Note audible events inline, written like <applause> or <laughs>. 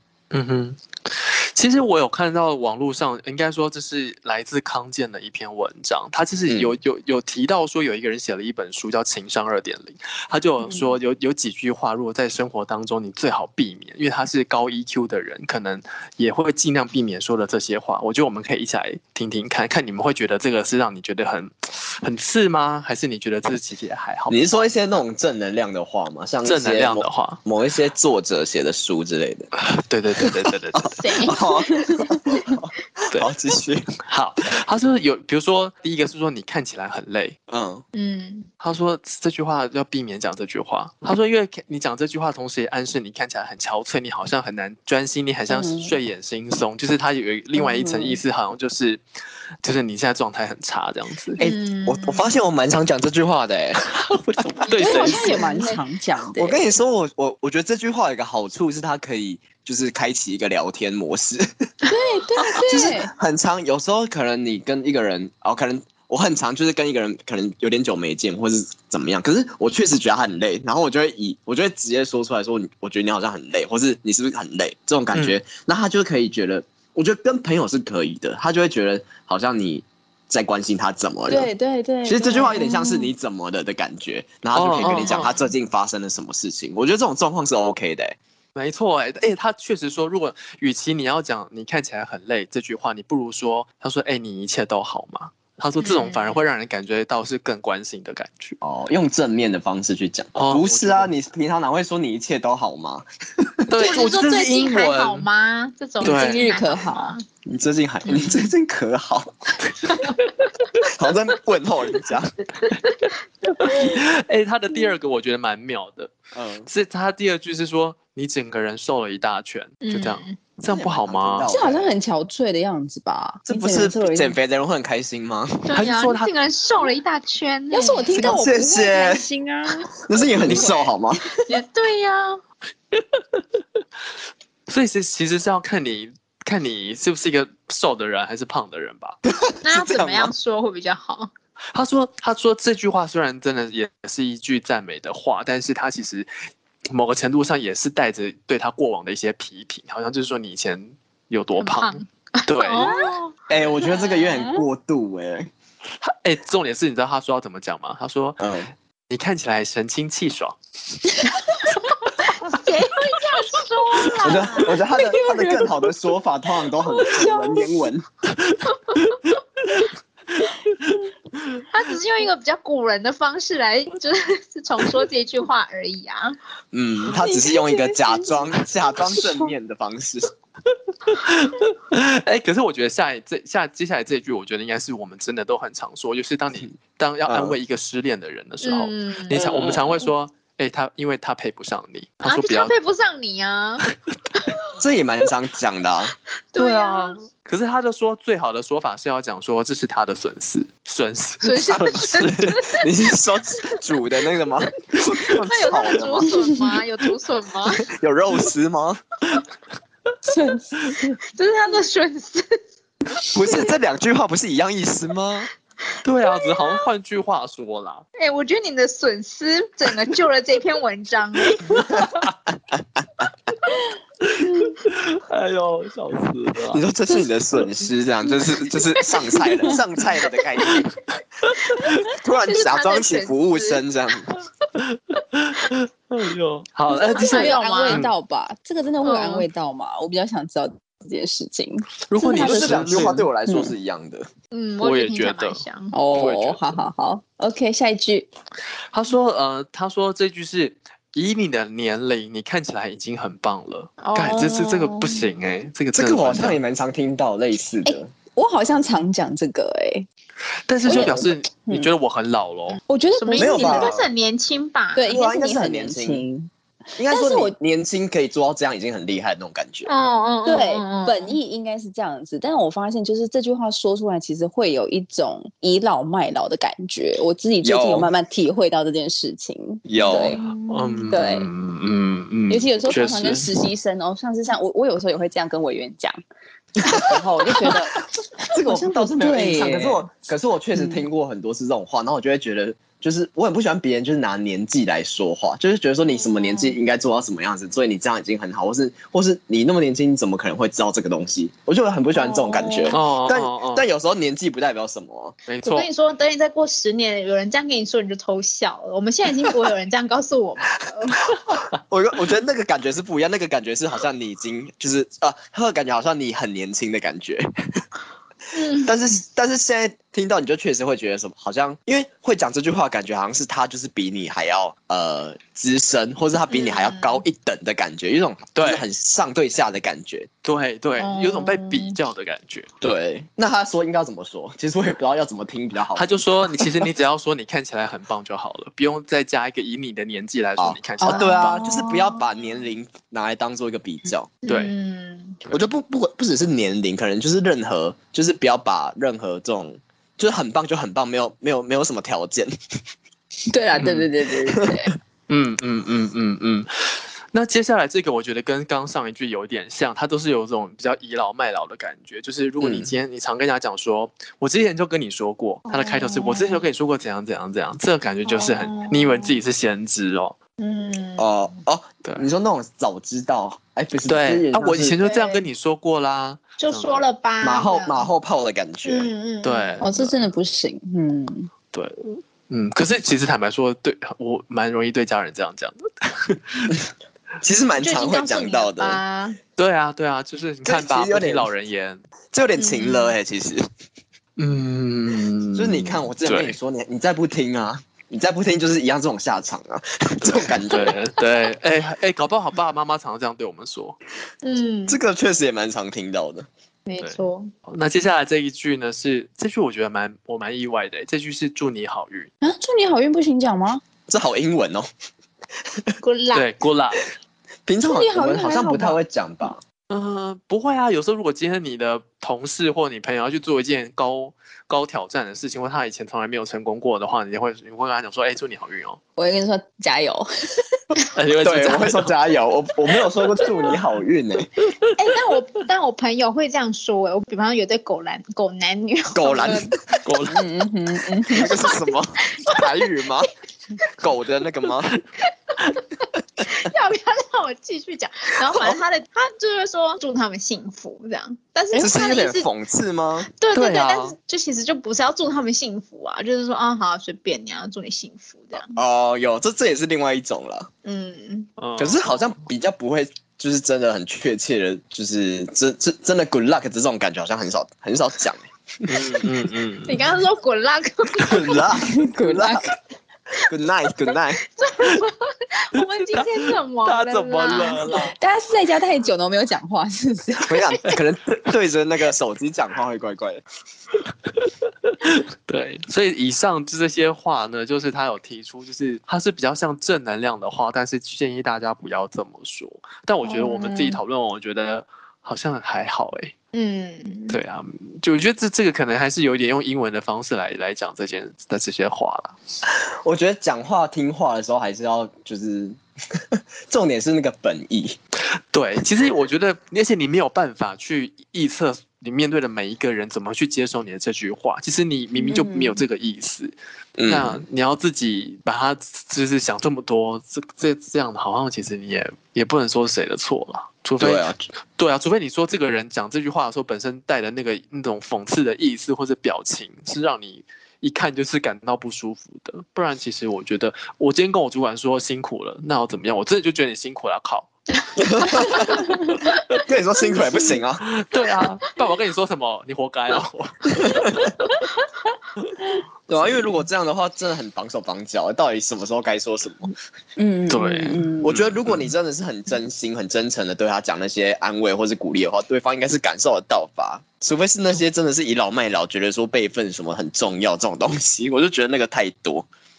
嗯哼。其实我有看到网络上，应该说这是来自康健的一篇文章，他就是有有有提到说有一个人写了一本书叫《情商二点零》，他就有说有有几句话，如果在生活当中你最好避免，因为他是高 EQ 的人，可能也会尽量避免说的这些话。我觉得我们可以一起来听听看，看你们会觉得这个是让你觉得很很刺吗？还是你觉得这其实也还好？你是说一些那种正能量的话吗？像一些正能量的某话，某一些作者写的书之类的。 <laughs> 对对对对对对对。谁？好，对好，继 <laughs> 续。好，他说有，比如说第一个是说你看起来很累，嗯，嗯，他说这句话要避免讲这句话。他说，因为你讲这句话，同时也暗示你看起来很憔悴，你好像很难专心，你很像嗯睡眼惺忪。就是他有一另外一层嗯意思，好像就是就是你现在状态很差这样子。哎、嗯我我发现我蛮常讲这句话的、哎。对我好谁？像也蛮常讲的我。跟你说，我我我觉得这句话有一个好处是，它可以就是开启一个聊天模 <laughs> 式，对啊对就是很长。有时候可能你跟一个人，哦，可能我很长就是跟一个人可能有点久没见，或是怎么样。可是我确实觉得他很累，然后我就会以我就会直接说出来说，你我觉得你好像很累，或是你是不是很累这种感觉，那他就可以觉得，我觉得跟朋友是可以的，他就会觉得好像你在关心他怎么了。对对对对。哦其实这句话有点像是你怎么了的感觉，然后他就可以跟你讲他最近发生了什么事情。我觉得这种状况是 OK 的、欸没错，哎、哎，他确实说，如果与其你要讲你看起来很累这句话，你不如说，他说，哎、你一切都好吗？他说这嗯种反而会让人感觉到是更关心的感觉。 <laughs> 哦，用正面的方式去讲，哦不是啊？我觉得你平常哪会说你一切都好吗？对，或者我说这最是近英文还好吗？这种你对嗯今日可好？你最近还，嗯你最近可好？好像在问候人家。哎、他的第二个我觉得蛮妙的，嗯，是他第二句是说你整个人瘦了一大圈，就这嗯样，这样不好吗？这这好像很憔悴的样子吧？这你不整个是人瘦了一减肥的人会很开心吗？对还是呀，说你他整个人瘦了一大圈哎呢。要是我听到，我不谢会谢开心 <laughs> 啊！ <laughs> 那是你很瘦 <laughs> 好吗？也对呀，所以是其实是要看你看你是不是一个瘦的人还是胖的人吧。那要是怎这样么吗样说会比较好？他说他说这句话虽然真的也是一句赞美的话，但是他其实某个程度上也是带着对他过往的一些批评，好像就是说你以前有多胖，很对。哦，哎、我觉得这个有点过度哎、他哎、重点是你知道他说要怎么讲吗？他说嗯，你看起来神清气爽，谁会这样说我觉得啦？我觉 <laughs> 得他的他的更好的说法通常都很文言文。他只是用一个比较古人的方式来，就是 <laughs> 重说这句话而已啊。嗯，他只是用一个假装假装正面的方式。 <laughs> 哎、可是我觉得下一这下接下来这一句，我觉得应该是我们真的都很常说，就是当你当要安慰一个失恋的人的时候，嗯，哦你常我们常会说，哎、他因为他配不上你，他啊，说就不他要。配不上 <laughs> 你啊。这也蛮常讲的、啊，对啊，可是他就说最好的说法是要讲说这是他的损失，损失。损失不是？你是说煮的那个吗？那有有那个的吗竹？笋吗？有竹笋吗？ <laughs> <laughs> 有肉丝吗？损失这是他的损失。不是，这两句话不是一样意思吗？ <laughs> 对啊，只是好像换句话说啦，哎、我觉得你的损失整个救了这篇文章、 <laughs> 哎呦，笑死你了。说这是你的损失，这样就是就是上菜了，上菜了的概念。突然假装起服务生这样，哎呦，好，呃哎、这接是下来他没有会有吗安嗯慰到吧？这个真的会有安嗯慰到吗？我比较想知道这件事情。如果你这就是他是这的两句话对我，我来说是一样的。嗯，我我也听起来觉得蛮像。我也觉哦，得好好好，OK，下一句。他说呃，他说这句是以你的年龄，你看起来已经很棒了。哦哎、这是这个不行哎、这个这真个的我好不像行也蛮常听到类似的。我好像常讲这个哎、但是我就也表示你嗯觉得我很老咯。我觉得什不么意是思？啊没有你吧应该是很年轻吧？对，应对啊该是应该你是很很年年轻轻。应该但是说我你年轻可以做到这样已经很厉害的那种感觉。嗯，嗯嗯，对嗯，本意应该是这样子，但我发现就是这句话说出来，其实会有一种倚老卖老的感觉。我自己最近有有慢慢体会到这件事情，有对嗯，对嗯嗯嗯，尤其有时候确常常跟实实习生哦，像是像我，我有时候也会这样跟委员讲，然后我就觉得这个好我像倒不是没有印象，对可是我可是我确实听过很多次这种话，然后我就会觉得，就是我很不喜欢别人就是拿年纪来说话，就是觉得说你什么年纪应该做到什么样子，所以你这样已经很好，或是或是你那么年轻，你怎么可能会知道这个东西？我就很不喜欢这种感觉。哦，但哦哦但有时候年纪不代表什么啊没我错跟，你说，等你再过十年，有人这样跟你说，你就偷笑了。我们现在已经不会有人这样告诉我们了。啊，我我觉得那个感觉是不一样，那个感觉是好像你已经就是啊，那个感觉好像你很年轻的感觉。 <laughs> 嗯，但是但是现在听到你就确实会觉得什么，好像因为会讲这句话，感觉好像是他就是比你还要呃资深，或是他比你还要高一等的感觉，有一种对就是很上对下的感觉。对对，有种被比嗯较的感觉。对，那他说应该要怎么说？其实我也不知道要怎么听比较好。他就说，你其实你只要说你看起来很棒就好了，不用再加一个以你的年纪来说哦你看起来哦，很对棒。啊，就是不要把年龄拿来当做一个比较。对嗯我觉得不不管不只是年龄，可能就是任何，就是不要把任何这种。就是很棒就很棒，没有没有没有什么条件。对啦，对对对对对对，嗯嗯嗯嗯嗯。那接下来这个，我觉得跟刚上一句有一点像，它都是有一种比较倚老卖老的感觉。就是如果你嗯今天你常跟人家讲说，我之前就跟你说过，它的开头是我之前就跟你说过怎样怎样怎样，这个感觉就是很，你以为自己是先知哦。嗯，哦哦，对你说那种早知道，哎，不是，就是对有点啊，我像以是前就这样跟你说过啦。就说了吧。马后这样马，后炮的感觉。啊嗯嗯，对哦，这真的不行，嗯，对，嗯，可是其实坦白说，对我蛮容易对家人这样讲的。其实蛮就已常经会告诉讲你到了的，吧。对啊，对啊，就是你看吧，其实有不听点老人言。这有点情了哎、其实嗯，嗯就是你看我之前跟你说，你你再不听啊，你再不听就是一样这种下场啊， <laughs> 这种感觉。 <laughs> 对对，哎、哎、搞不好爸爸妈妈常常这样对我们说。嗯，这个确实也蛮常听到的。没错，好那接下来这一句呢，是这句我觉得蛮我蛮意外的、欸这句是祝你好运，啊，祝你好运不行讲吗？这好英文哦，滚啦！对，good luck。平常祝你好我运们好像还好不太吧会讲吧？嗯，不会啊。有时候如果今天你的同事或你朋友要去做一件高高挑战的事情，或他以前从来没有成功过的话，你就会你会跟他讲说：“哎、祝你好运哦。 <laughs> 我会跟你说加油。哎你会说对，加我会油说加油，我我没有说过祝你好运呢、<laughs> 欸哎、但我但我朋友会这样说、欸，我比方有对狗男狗男女， <laughs> 狗男，狗啦嗯哼嗯哼，那个是什么台语吗？狗的那个吗？哎要不要让我继续讲？然后反正他的他就是说祝他们幸福这样，但这是是他有的点意思，讽刺吗？对对对啊但是就其实就不是要祝他们幸福啊，就是说啊好随便你啊，祝你幸福这样，哦，有，这这也是另外一种了。嗯，嗯可是好像比较不会，就是真的很确切的，就是真真真的 good luck 这种感觉，好像很少很少讲、嗯嗯 <laughs> 嗯，你刚刚说滚啦， good luck Good good luck good night good night，我们今天怎 <laughs> 么他了怎么啦了啦？大家是在家太久了，没有讲话，是不是？我想可能对着那个手机讲话会怪怪的。对，所以以上这这些话呢，就是他有提出，就是他是比较像正能量的话，但是建议大家不要这么说。但我觉得我们自己讨论，我觉得好像还好哎、嗯，对啊，就我觉得这这个可能还是有一点用英文的方式来来讲这件的这些话啦。我觉得讲话听话的时候还是要就是 <laughs> 重点是那个本意。对，其实我觉得，而且你没有办法去预测你面对的每一个人怎么去接受你的这句话。其实你明明就没有这个意思，嗯那你要自己把它就是想这么多，这这这样的，好像其实你也也不能说谁的错了，除非对啊，对啊除非你说这个人讲这句话的时候本身带的那个那种讽刺的意思或者表情是让你。一看就是感到不舒服的，不然其实我觉得，我今天跟我主管说辛苦了，那又怎么样？我真的就觉得你辛苦了，靠！ <laughs> 跟你说辛苦也不行啊。对啊，爸爸跟你说什么，你活该哦。 <laughs> 对啊，因为如果这样的话，真的很绑手绑脚。到底什么时候该说什么？嗯，对嗯我觉得，如果你真的是很真心、很真诚的对他讲那些安慰或是鼓励的话，对方应该是感受得到吧？除非是那些真的是倚老卖老，觉得说辈分什么很重要这种东西，我就觉得那个太多。